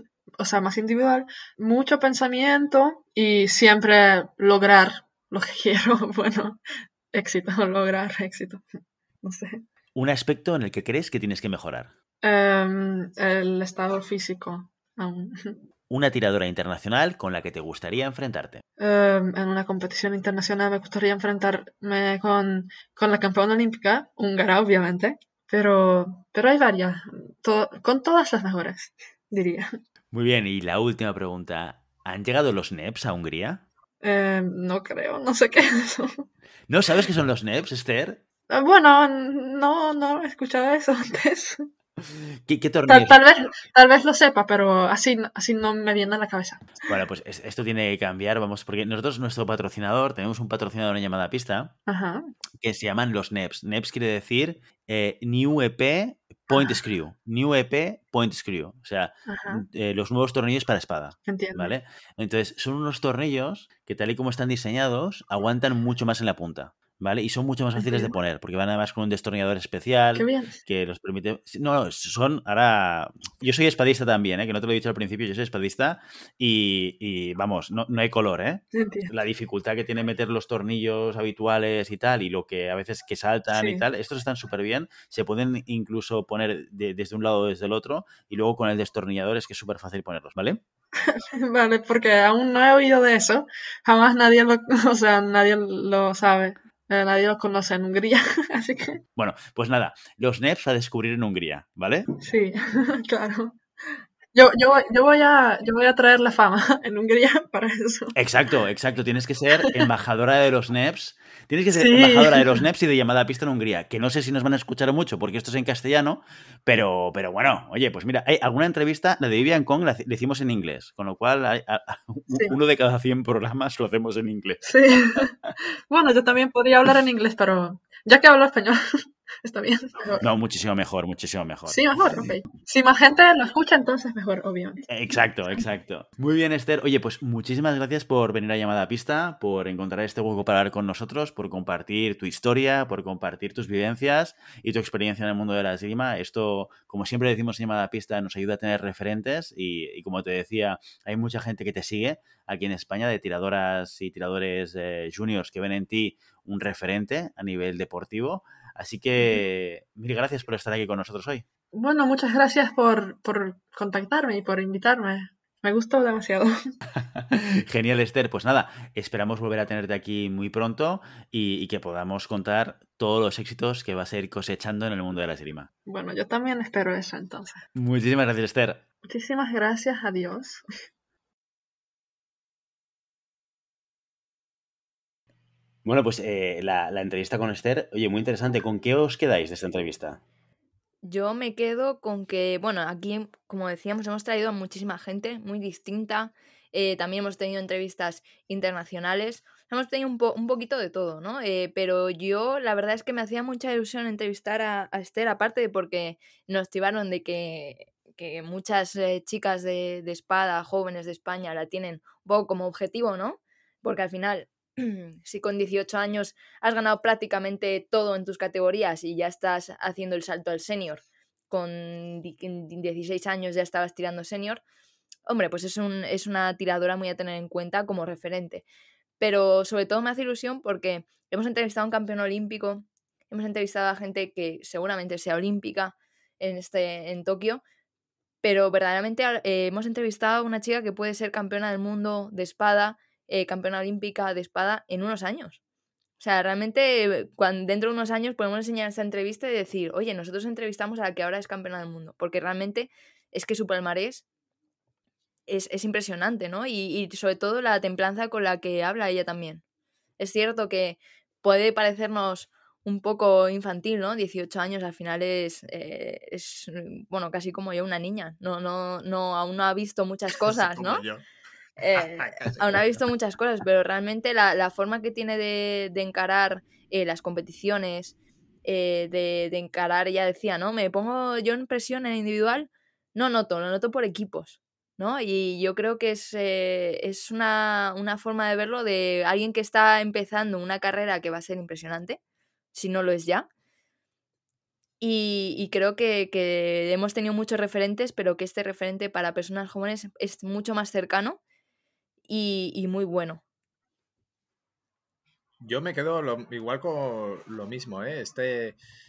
o sea, más individual, mucho pensamiento y siempre lograr lo que quiero. Bueno, éxito, lograr éxito. No sé. Un aspecto en el que crees que tienes que mejorar. Em, el estado físico aún. Una tiradora internacional con la que te gustaría enfrentarte. Em, en una competición internacional me gustaría enfrentarme con, con la campeona olímpica, húngara, obviamente, pero, pero hay varias, to- con todas las mejores, diría. Muy bien, y la última pregunta. ¿Han llegado los NEPs a Hungría? Em, no creo, no sé qué es eso. ¿No sabes qué son los NEPs, Esther? Bueno, no, no he escuchado eso antes. ¿Qué, qué Tal, vez, tal vez lo sepa, pero así, así no me viene a la cabeza. Bueno, pues es- esto tiene que cambiar, vamos, porque nosotros, nuestro patrocinador, tenemos un patrocinador en llamada pista Ajá. que se llaman los NEPs. NEPs quiere decir eh, New EP Point Ah. Screw. New EP Point Screw. O sea, Ajá, eh, los nuevos tornillos para espada. entiendo. ¿Vale? Entonces, son unos tornillos que tal y como están diseñados, aguantan mucho más en la punta. ¿Vale? Y son mucho más fáciles de poner, porque van además con un destornillador especial que los permite. No, son ahora. Yo soy espadista también, ¿eh? que no te lo he dicho al principio, yo soy espadista y, y, vamos, no, no hay color, ¿eh? Entiendo. La dificultad que tiene meter los tornillos habituales y tal, y lo que a veces que saltan y tal, estos están súper bien. Se pueden incluso poner de- desde un lado o desde el otro, y luego con el destornillador es que es súper fácil ponerlos, ¿vale? Vale, porque aún no he oído de eso. Jamás nadie lo, o sea, nadie lo sabe. Eh, nadie lo conoce en Hungría. Así que Bueno, pues nada, los NEPs a descubrir en Hungría, ¿vale? sí, claro. Yo, yo, voy- yo, voy a, yo voy a traer la fama en Hungría para eso. Exacto, exacto. Tienes que ser embajadora de los NEPs. Tienes que ser Sí. embajadora de los NEPs y de llamada a pista en Hungría. Que no sé si nos van a escuchar mucho porque esto es en castellano, pero, pero bueno, oye, pues mira, hay alguna entrevista, la de Vivian Kong, la, la hicimos en inglés, con lo cual hay- a- a- Sí. uno de cada 100 programas lo hacemos en inglés. Sí. Bueno, yo también podría hablar en inglés, pero ya que hablo español, está bien. mejor. No, muchísimo mejor, muchísimo mejor. Sí, mejor, ok. Si más gente lo escucha, entonces mejor, obviamente. Exacto, exacto. Muy bien, Esther. Oye, pues muchísimas gracias por venir a Llamada a Pista, por encontrar este hueco para hablar con nosotros, por compartir tu historia, por compartir tus vivencias y tu experiencia en el mundo de la esgrima. Esto, como siempre decimos en Llamada a Pista, nos ayuda a tener referentes y, y como te decía, hay mucha gente que te sigue aquí en España de tiradoras y tiradores eh, juniors que ven en ti un referente a nivel deportivo. Así que mil gracias por estar aquí con nosotros hoy. Bueno, muchas gracias por, por contactarme y por invitarme. Me gustó demasiado. Genial, Esther. Pues nada, esperamos volver a tenerte aquí muy pronto y, y, que podamos contar todos los éxitos que vas a ir cosechando en el mundo de la esgrima. Bueno, yo también espero eso entonces. Muchísimas gracias, Esther. Muchísimas gracias. Adiós. Bueno, pues eh, la, la, entrevista con Esther, oye, muy interesante. ¿Con qué os quedáis de esta entrevista? Yo me quedo con que, bueno, aquí, como decíamos, hemos traído a muchísima gente muy distinta. Eh, también hemos tenido entrevistas internacionales. Hemos tenido un, po un poquito de todo, ¿no? Eh, pero yo, la verdad es que me hacía mucha ilusión entrevistar a, a Esther, aparte de porque nos tibaron de que, que muchas eh, chicas de, de espada, jóvenes de España, la tienen un poco como objetivo, ¿no? Porque al final si con 18 años has ganado prácticamente todo en tus categorías y ya estás haciendo el salto al senior, con 16 años ya estabas tirando senior, hombre, pues es, un, es una tiradora muy a tener en cuenta como referente. Pero sobre todo me hace ilusión porque hemos entrevistado a un campeón olímpico, hemos entrevistado a gente que seguramente sea olímpica en, este, en Tokio, pero verdaderamente eh, hemos entrevistado a una chica que puede ser campeona del mundo de espada, eh, campeona olímpica de espada en unos años. O sea, realmente cuando, dentro de unos años podemos enseñar esta entrevista y decir, oye, nosotros entrevistamos a la que ahora es campeona del mundo, porque realmente es que su palmarés es, es impresionante, ¿no? Y, y, sobre todo la templanza con la que habla ella también. Es cierto que puede parecernos un poco infantil, ¿no? 18 años al final es, eh, es bueno, casi como yo, una niña. No, no, no, aún no ha visto muchas cosas, ¿no? Eh, aún ha visto muchas cosas, pero realmente la, la forma que tiene de, de encarar eh, las competiciones, eh, de, de, encarar, ella decía, ¿no? Me pongo yo en presión en individual, no noto, lo noto por equipos, ¿no? Y yo creo que es, eh, es una, una, forma de verlo de alguien que está empezando una carrera que va a ser impresionante, si no lo es ya. Y, y creo que, que hemos tenido muchos referentes, pero que este referente para personas jóvenes es mucho más cercano y, muy bueno. Yo me quedo lo, igual con lo mismo, ¿eh? este